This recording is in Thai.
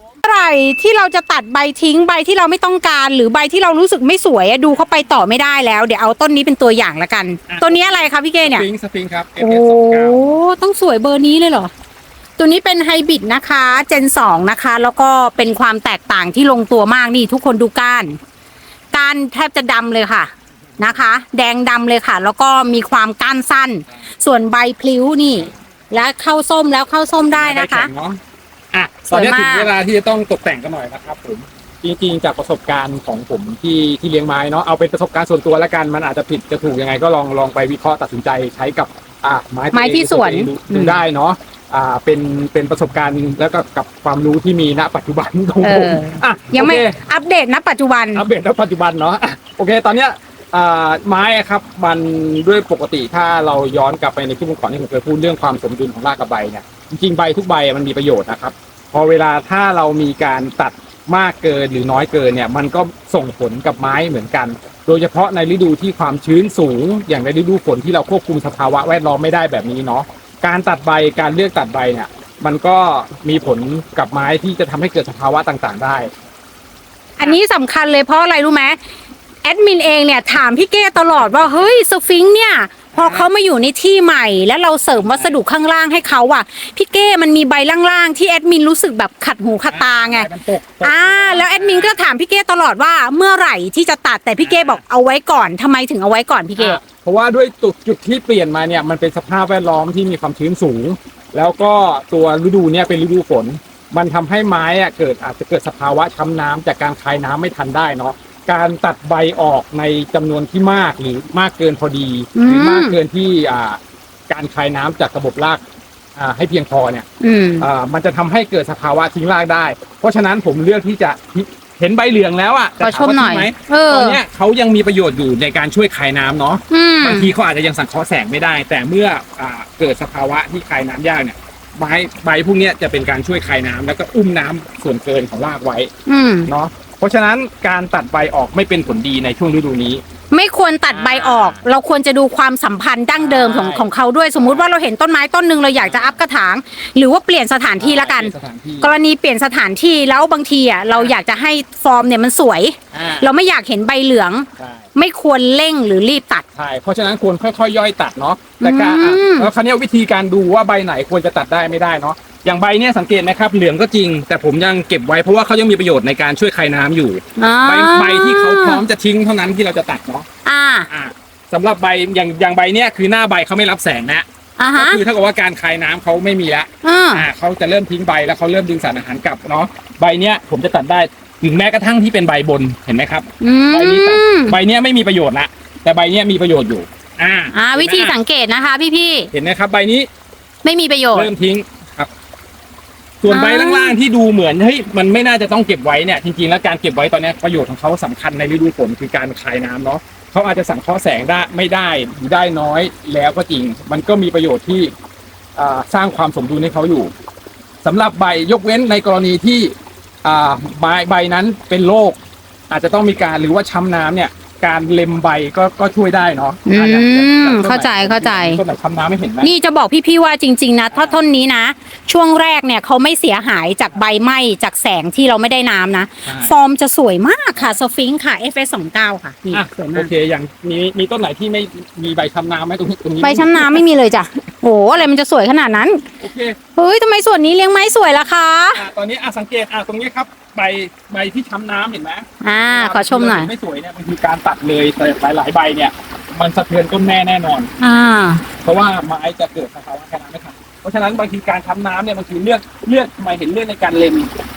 เมื่อไหร่ที่เราจะตัดใบทิ้งใบที่เราไม่ต้องการ หรือใบที่เรารู้สึกไม่สวยอะดูเข้าไปต่อไม่ได้แล้ว เดี๋ยวเอาต้นนี้เป็นตัวอย่างละกัน อะ ตัวนี้อะไรคะพี่เก้สเนี่ยฟิงค์สฟิงค์ครับ โอ้ FS 2 9ต้องสวยเบอร์นี้เลยเหรอ ตัวนี้เป็นไฮบริดนะคะ เจนสองนะคะ แล้วก็เป็นความแตกต่างที่ลงตัวมากนี่ทุกคนดูก้าน ก้านแทบจะดำเลยค่ะนะคะ แดงดำเลยค่ะ แล้วก็มีความก้านสั้น ส่วนใบพลิ้วนี่ และเข้าส้มแล้วเข้าส้มได้นะคะใบแข็งเนาะอะตอนนี้สวยถึมากงเวลาที่จะต้องตกแต่งกันหน่อยนะครับผมจริงๆจากประสบการณ์ของผมที่ที่เลี้ยงไม้เนาะเอาเป็นประสบการณ์ส่วนตัวแล้วกันมันอาจจะผิดจะถูกยังไงก็ลองลองไปวิเคราะห์ตัดสินใจใช้กับอะไม้ไม้ที่สวนดูอืดูมได้เนาะอ่าเป็นเป็นประสบการณ์แล้วก็กับความรู้ที่มีณปัจจุบันของเอผมออะยังไม่โอเค อัปเดตนะปัจจุบัน อัปเดตณปัจจุบันเนาะอะโอเค ตอนเนี้ยอ่า ไม้ครับมันด้วยปกติถ้าเราย้อนกลับไปในที่ผมก่อนที่ผมเคยพูดเรื่องความสมดุลของรากกับใบเนี่ยจริงๆใบทุกใบมันมีประโยชน์นะครับ พอเวลาถ้าเรามีการตัดมากเกินหรือน้อยเกินเนี่ย มันก็ส่งผลกับไม้เหมือนกัน โดยเฉพาะในฤดูที่ความชื้นสูง อย่างในฤดูฝนที่เราควบคุมสภาวะแวดล้อมไม่ได้แบบนี้เนาะการตัดใบการเลือกตัดใบเนี่ย มันก็มีผลกับไม้ที่จะทำให้เกิดสภาวะต่างๆได้ อันนี้สำคัญเลยเพราะอะไรรู้ไหม แอดมินเองเนี่ยถามพี่เก้ตลอดว่าเฮ้ยสฟิงค์เนี่ย พอเขามาอยู่ในที่ใหม่ แล้วเราเสริมวัสดุข้างล่างให้เขาอะพี่เก้มันมีใบล่างๆที่แอดมินรู้สึกแบบขัดหูขัดตาไงมันตกตกอ่าแล้วแอดมินก็ถามพี่เก้ตลอดว่าเมื่อไหร่ที่จะตัดแต่พี่เก้บอกเอาไว้ก่อนทำไมถึงเอาไว้ก่อนพี่เก้อะเพราะว่าด้วยจุดจุดที่เปลี่ยนมาเนี่ยมันเป็นสภาพแวดล้อมที่มีความชื้นสูง แล้วก็ตัวฤดูเนี่ยเป็นฤดูฝน มันทำให้ไม้อะเกิดอาจจะเกิดสภาวะช้ำน้ำจากการคายน้ำไม่ทันได้เนาะ การตัดใบออกในจำนวนที่มากหรือมากเกินพอดีหรือมากเกินที่อ่าการคายน้ำจากระบบรากอ่าให้เพียงพอเนี่ยอืมอ่ามันจะทำให้เกิดสภาวะทิ้งรากได้ เพราะฉะนั้นผมเลือกที่จะเห็นใบเหลืองแล้วอะขอชมหน่อยแต่ถาว่าทิ้งไหมเออตอนเนี้ยเขายังมีประโยชน์อยู่ในการช่วยคายน้ำเนาะอืมบางทีเขาอาจจะยังสังเคราะห์แสงไม่ได้ แต่เมื่ออ่าเกิดสภาวะที่คายน้ำยากเนี่ยใบใบพวกเนี้ยจะเป็นการช่วยคายน้ำแล้วก็อุ้มน้ำส่วนเกินของรากไว้อืมเนาะ เพราะฉะนั้นการตัดใบออกไม่เป็นผลดีในช่วงฤดูนี้ ไม่ควรตัดใบออก เราควรจะดูความสัมพันธ์ดั้งเดิมของใช่ของเขาด้วยสมมุติว่าเราเห็นต้นไม้ต้นหนึ่งเราอยากจะอัพกระถาง หรือว่าเปลี่ยนสถานที่ละกันสถานที่ กรณีเปลี่ยนสถานที่แล้วบางทีอะเราอยากจะให้ฟอร์มเนี่ยมันสวย อ่าเราไม่อยากเห็นใบเหลือง ใช่ไม่ควรเร่งหรือรีบตัด ใช่เพราะฉะนั้นควรค่อยๆย่อยตัดเนาะแต่การอะอืม แล้วคราวเนี้ยวิธีการดูว่าใบไหนควรจะตัดได้ไม่ได้เนาะ อย่างใบเนี้ยสังเกตนะครับเหลืองก็จริง แต่ผมยังเก็บไว้เพราะว่าเขายังมีประโยชน์ในการช่วยคายน้ำอยู่อ่าใบใบที่เขาพร้อมจะทิ้งเท่านั้นที่เราจะตัดเนาะอ่าอ่าสำหรับใบอย่างอย่างใบเนี้ยคือหน้าใบเขาไม่รับแสงนะอ่าก็ฮะคือเท่ากับว่าการคายน้ำเขาไม่มีละอ่าอ่าเขาจะเริ่มทิ้งใบแล้วเขาเริ่มดึงสารอาหารกลับเนาะใบเนี้ยผมจะตัดได้ถึงแม้กระทั่งที่เป็นใบบนเห็นไหมครับ อืใบนี้ตัดมใบเนี้ยไม่มีประโยชน์ละแต่ใบเนี้ยมีประโยชน์อยู่ อ่าอ่าวิธีเห็นไหมสังเกตนะคะพี่พี่เห็นไหมครับใบนี้ๆไม่มีประโยชน์ เริ่มทิ้งครับ ส่วนใบอ่าล่างๆที่ดูเหมือนเฮ้ยมันไม่น่าจะต้องเก็บไว้เนี่ยจริงๆแล้วการเก็บไว้ตอนเนี้ยประโยชน์ของเขาสำคัญในฤดูฝนคือการคายน้ำเนาะเขาอาจจะสังเคราะห์แสงได้ไม่ได้หรือได้น้อยแล้วก็จริง มันก็มีประโยชน์ที่อ่าสร้างความสมดุลให้เขาอยู่สำหรับใบยกเว้นในกรณีที่อ่าใบใบนั้นเป็นโรคอาจจะต้องมีการหรือว่าช้ำน้ำเนี่ย การเล็มใบก็ก็ช่วยได้เนาะอือะอย่างอย่างอย่มงต้นไหนเข้าใจเข้าใจต้นไหนช้ำน้ำไม่เห็นไหมนี่จะบอกพี่ๆว่าจริง ๆ นะถ้าต้นนี้นะ ช่วงแรกเนี่ยเขาไม่เสียหายจากใบไหม้จากแสงที่เราไม่ได้น้ำนะใช่ฟอร์มจะสวยมากค่ะสฟิงค์ค่ะ FS 2 9 ค่ะนี่อะสวยโอมากเคอย่างมีมีต้นไหนที่ไม่มีใบช้ำน้ำไหมตรงนี้ตรงนี้ใบช้ำน้ำไม่มีเลยจ้ะโอ้อะไรมันจะสวยขนาดนั้นโอเคเฮ้ยทำไมส่วนนี้เลี้ยงไม้สวยล่ะคะอะตอนนี้อะสังเกตอะตรงนี้ครับ ใบใบที่ช้ำน้ำเห็นไหมอ่า ขอชมหน่อย ไม่สวยเนี่ยมันคือการตัดเลยแต่หลายหลายๆใบเนี่ย มันสะเทือนต้นแม่แน่นอน อ่า เพราะว่าไม้จะเกิดสภาวะแค่น้ำไม่ทันเพราะฉะนั้นบางทีการช้ำน้ำเนี่ยบางทีเลือกเลือกทำไมเห็นเลือกในการเล็ม